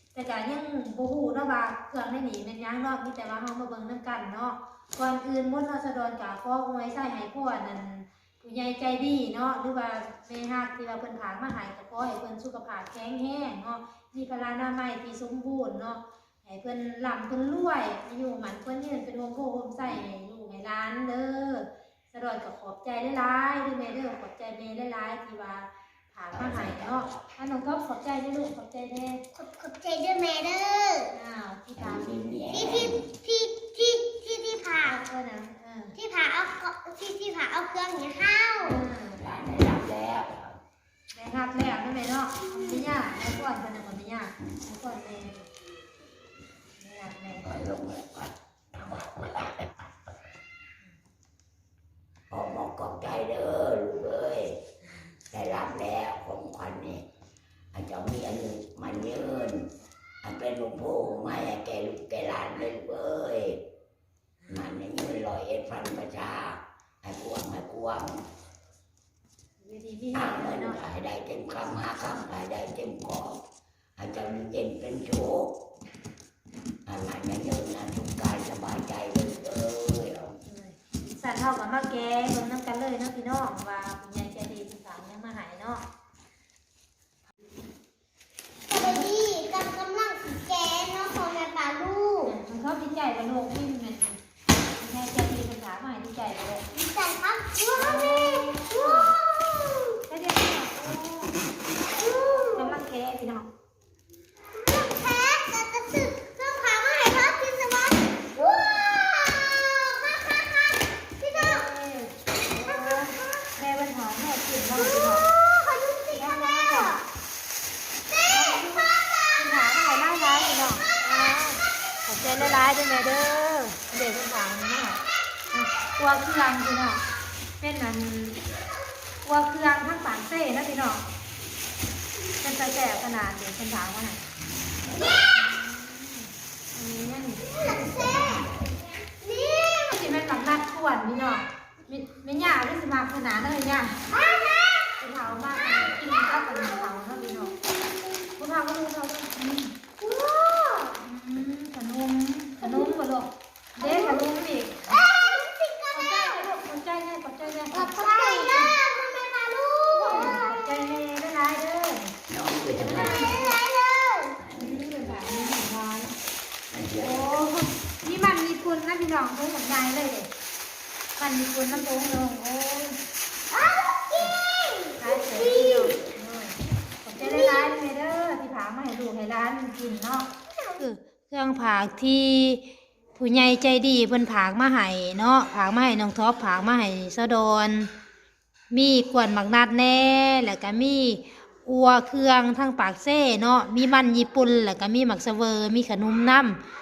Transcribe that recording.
แต่ก็ยังบ่ฮู้เนาะว่าเครื่องในนี้แม่นยังเนาะมีแต่ว่าเฮามาเบิ่งนํกันเนาะ ก่อนอื่นมนต์ราษฎรก็ขออวยใส่ให้พ่อนั่น ผู้ใหญ่ใจดีเนาะหรือว่าแม่ฮักที่ว่าเพิ่นผากมาให้ก็ขอให้เพิ่นสุขภาพแข็งแรงเนาะมีพลานามัยที่สมบูรณ์เนาะให้เพิ่นร่ำเพิ่นรวยอายุหมันเพิ่นยืนเป็นวงโพวงใส่ให้ลูกให้านเด้อสะดอนก็ขอบใจหลายๆเด้อแม่เด้อขอบใจแม่หลายๆที่ว่าผากมาให้เนาะถ้าน้องก็ขอบใจเด้อลูกขอบใจเด้อขอบขอบใจด้วยแม่เด้ออ้าวที่ถาม ที่ที่ที่ที่ที่ที่ผ่า เออนะเออ ที่ผ่าเอาที่ที่ผ่าเอาเครื่องนี้เข้า เออได้รับแล้วได้รับแล้วนั่นแหละเนาะไม่ยากไม่ก่อนเป็นอะไรไม่ยากไม่ก่อนเลยไม่ยากเลย ขอบอกขอบใจเด้อลูกเอ้ยได้รับแล้วของขวัญนี่อาจจะมีอายุมันยืนอันเป็นหลวงพ่อไม่ให้แกลูกแกหลานเลยลูกเอ้ยมันนี่ยืนลอยเอ็ดฟันประชาให้กวางให้กวาง วิธีพี่ หาหาเงินเนาะหายได้เต็มคำหาคำหายได้เต็มกอบอาจจะมีเย็นเป็นโชคอันนั้นไม่ยืนนะทุกกายสบายใจเลยเอ้ยสันเท่ากับมาแกงเบิ่งน้ำกันเลยเนาะพี่น้องว่าคุณยายใจดีคุณสามยังมาหายเนาะ สวัสดีกำกำลังสีแกนเนาะของแม่ป่าลูก มันชอบดีใจกับลูกที่มันคุณยายใจดีคุณสามมาหายดีใจกับลูก ดีใจครับว้าวแม่ว้าว แค่เดียวเนี่ยกำลังแกะพี่น้อง แพ้แต่กระสือเครื่องผ่ามาให้ครับพี่สวัสดิ์ว้าวค่ะค่ะค่ะพี่น้อง แม่วันหอมแม่กินเนาะ โอ้ พี่น้อง ขอดูสิค่ะแม่เต้พ่อค่ะ คุณถามอะไรไล่ไล่พี่น้องขอบใจไล่ๆด้วยแม่เด้อเด็กคุณถามนี่ค่ะกลัวเครื่องพี่น้องเป็น อันกลัวเครื่องทั้งปากเซ่นะพี่น้องเป็นตาแสบขนาดเด็กคุณถามว่าอันนี้นี่เต้นี่สิแม่นหลักนัดขวนพี่น้องไม่ไม่ยากไม่สมัครขนาดนั้นเลยยากมาแม่คุณถามมากกินข้าวกับเขาเนาะพี่น้องคุณถามว่าดูเขาอืม ว้าว อืมขนมขนมกระดกเด็กขนมอีก เอ้ยดูสิค่ะ ขอบ แม่ ใจลูกขอบใจแม่ขอบใจแม่ ขอบใจเด้อแม่ป่าลูก ขอบใจแม่ได้หลายเด้อ น้องไปทำไม ได้เลย อืมหลายนี่หลาย ไม่เชื่อ โอ้นี่มันมี คุณนะพี่น้องเขาอย่างไรเลยเด็มันมีคุณน้ำโป่งลงโอ้ยอ้าวกินหลายเสียพี่น้องเออขอบใจได้หลายแม่เด้อที่ผามาให้ลูให้ร้านกินเนาะคือเครื่องผากที่ผู้ใหญ่ใจดีเพิ่นผากมาให้เนาะผากมาให้น้องท็อปผากมาให้สะดอนมีกวนหมักนัดแน่แล้วก็มีอัวเครื่องทั้งปากเซ่เนาะมีมันญี่ปุ่นแล้วก็มีหมักเสเวอร์มีขนมน้